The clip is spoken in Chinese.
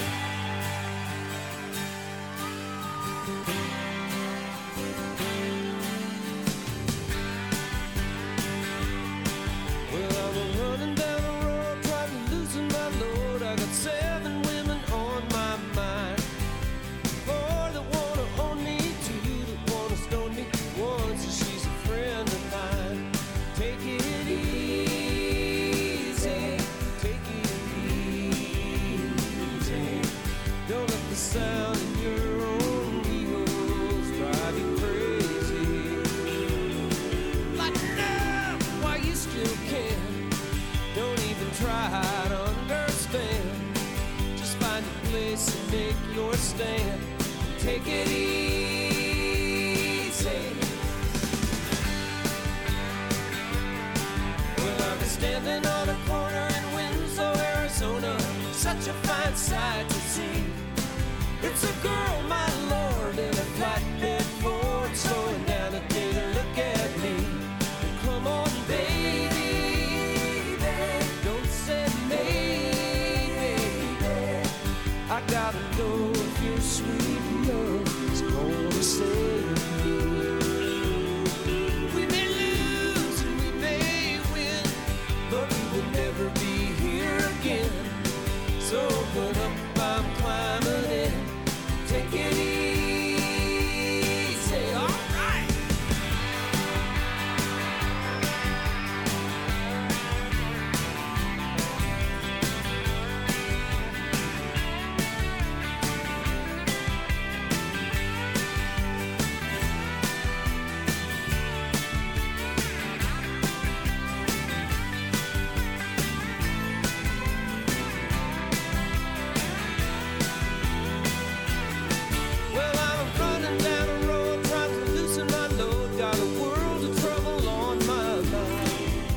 Well, I was running down the road, trying to loosen my load. I got seven women on my mind. Four that wanna own me, two that wanna stone me. One says she's a friend of mine. Take it easy, take it easy. Don't let the sound of your own eagles drive you crazy. Like now, while you still can. Don't even try to understand. Just find a place and make your stand. Take it easy. Well, I've been standing on a corner in Winslow, Arizona. Such a fine sight to see. It's a girl, my lord, in a flatbed Ford, slowing down a day to look at me. Come on, baby, don't say maybe. I gotta know if your sweet love is gonna save me. We may lose and we may win, but we will never be here again. So put up, I'm climbing in. Take it easy. All right. Well, I'm running down a road trying to loosen my load. Got a world of trouble on my mind.